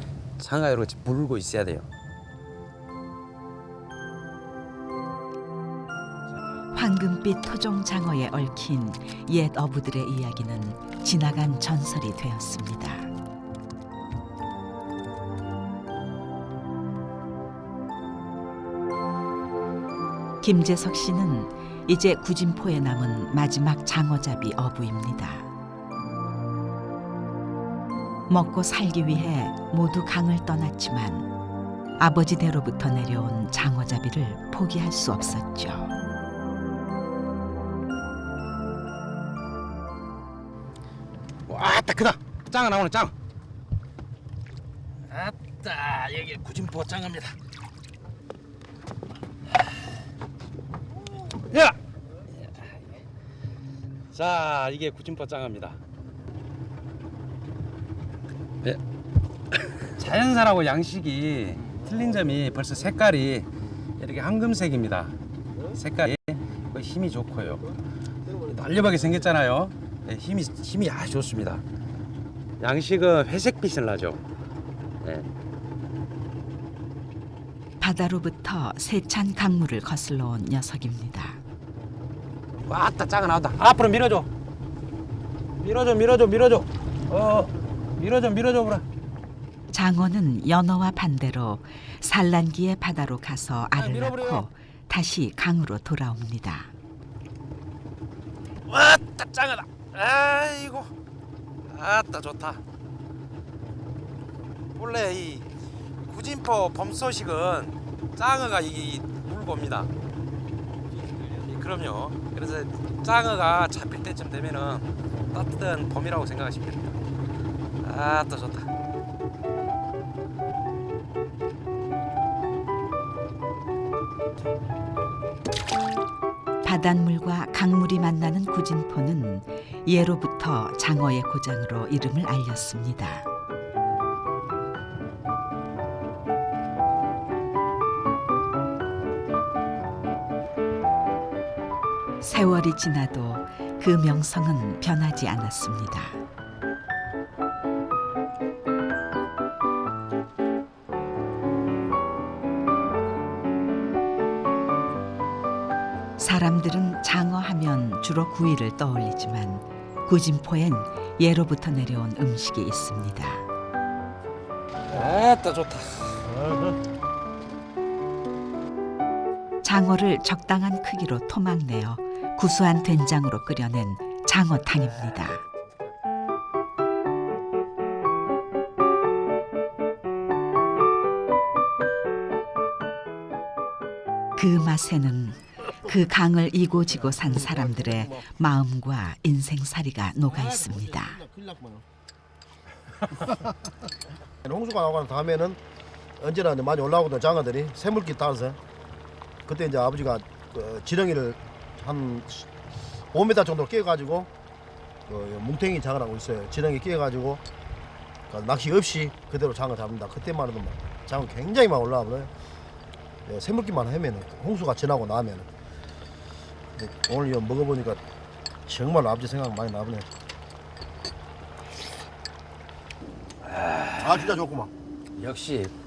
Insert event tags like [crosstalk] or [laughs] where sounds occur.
장어가 이렇게 물고 있어야 돼요. 황금빛 토종 장어에 얽힌 옛 어부들의 이야기는 지나간 전설이 되었습니다. 김재석 씨는 이제 구진포에 남은 마지막 장어잡이 어부입니다. 먹고 살기 위해 모두 강을 떠났지만 아버지 대로부터 내려온 장어잡이를 포기할 수 없었죠. 와따 크다 짱어 나오네 짱어 아따 여기 구진포 짱어입니다 야! 자 이게 구진포 짱어입니다 예. 자연산하고 양식이 틀린 점이 벌써 색깔이 이렇게 황금색입니다 색깔이 힘이 좋고요 날렵하게 생겼잖아요. 네, 힘이 힘이 아주 좋습니다. 양식은 회색빛을 나죠. 네. 바다로부터 세찬 강물을 거슬러 온 녀석입니다. 왔다 작아 나온다. 앞으로 밀어줘. 밀어줘, 밀어줘, 밀어줘. 어, 밀어줘, 밀어줘 보라. 장어는 연어와 반대로 산란기의 바다로 가서 알을 밀어버려요. 낳고 다시 강으로 돌아옵니다. 왔다 짱하다. 아이고, 아따 좋다. 원래 이 구진포 범소식은 짱어가 이 물고입니다. 이, 그럼요. 그래서 짱어가 잡힐 때쯤 되면은 따뜻한 봄이라고 생각하시면 됩니다. 아따 좋다. 바닷물과 강물이 만나는 구진포는 예로부터 장어의 고장으로 이름을 알렸습니다. 세월이 지나도 그 명성은 변하지 않았습니다. 사람들은 장어하면 주로 구이를 떠올리지만 구진포엔 예로부터 내려온 음식이 있습니다. 아따 좋다. 장어를 적당한 크기로 토막내어 구수한 된장으로 끓여낸 장어탕입니다. 그 맛에는 그 강을 이고 지고 산 사람들의 마음과 인생살이가 녹아 있습니다. [laughs] 홍수가 나고 다음에는 언제나 많이 올라오거든 장어들이 새물기 따라서 그때 이제 아버지가 그 지렁이를 한 5m 정도 끼워가지고 그 뭉탱이 장어라고 있어요 지렁이 끼워가지고 그 낚시 없이 그대로 장어 잡는다 그때만 해도 막 장어 굉장히 많이 올라와 버려요 예, 새물기만 하면은 홍수가 지나고 나면 오늘 이거 먹어보니까 정말 아버지 생각 많이 나보네 아 진짜 좋구만 역시